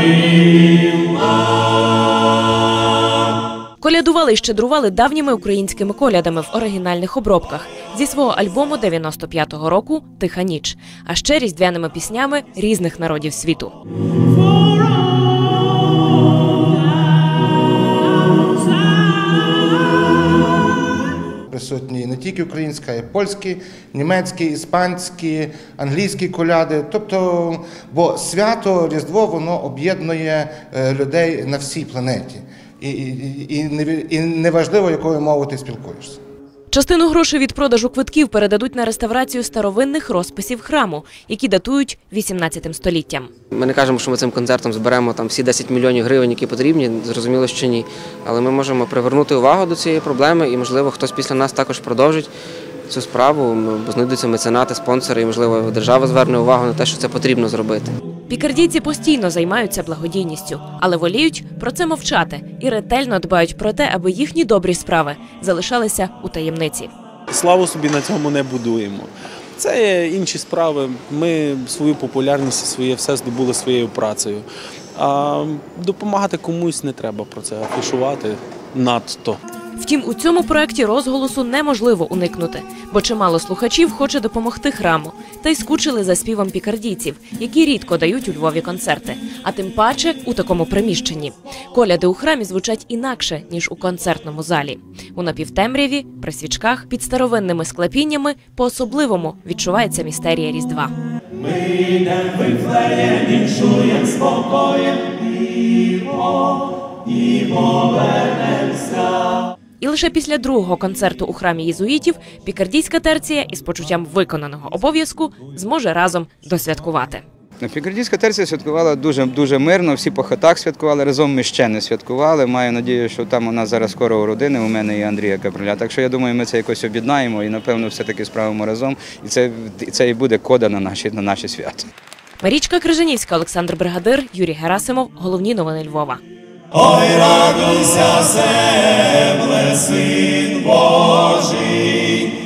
Колядували і щедрували давніми українськими колядами в оригінальних обробках зі свого альбому 95-го року Тиха ніч, а ще різдвяними піснями різних народів світу. Присутні не тільки українська, а й польські, німецькі, іспанські, англійські коляди. Тобто, бо свято Різдво воно об'єднує е, людей на всій планеті. І, і, і, і неважливо, якою мовою ти спілкуєшся. Частину грошей від продажу квитків передадуть на реставрацію старовинних розписів храму, які датують 18 століттям. Ми не кажемо, що ми цим концертом зберемо там всі 10 мільйонів гривень, які потрібні. Зрозуміло, що ні. Але ми можемо привернути увагу до цієї проблеми, і можливо хтось після нас також продовжить цю справу. Знайдуться меценати, спонсори, і можливо держава зверне увагу на те, що це потрібно зробити. Пікардійці постійно займаються благодійністю, але воліють про це мовчати і ретельно дбають про те, аби їхні добрі справи залишалися у таємниці. Славу собі на цьому не будуємо. Це інші справи. Ми свою популярність, своє все здобули своєю працею. А допомагати комусь не треба про це афішувати надто. Втім, у цьому проєкті розголосу неможливо уникнути, бо чимало слухачів хоче допомогти храму, та й скучили за співом пікардійців, які рідко дають у Львові концерти, а тим паче у такому приміщенні. Коляди у храмі звучать інакше ніж у концертному залі. У напівтемряві, при свічках, під старовинними склепіннями по-особливому відчувається містерія Різдва. І лише після другого концерту у храмі єзуїтів пікардійська терція із почуттям виконаного обов'язку зможе разом досвяткувати. Пікардійська терція святкувала дуже дуже мирно, всі по хатах святкували. Разом ми ще не святкували. Маю надію, що там у нас зараз скоро у родини, у мене і Андрія Каприля. Так що я думаю, ми це якось об'єднаємо і, напевно, все-таки справимо разом. І це, і це і буде кода на наші, на наші свята. Марічка Крижанівська, Олександр Бригадир, Юрій Герасимов. Головні новини Львова. Ой, радуйся, земле, син Божий,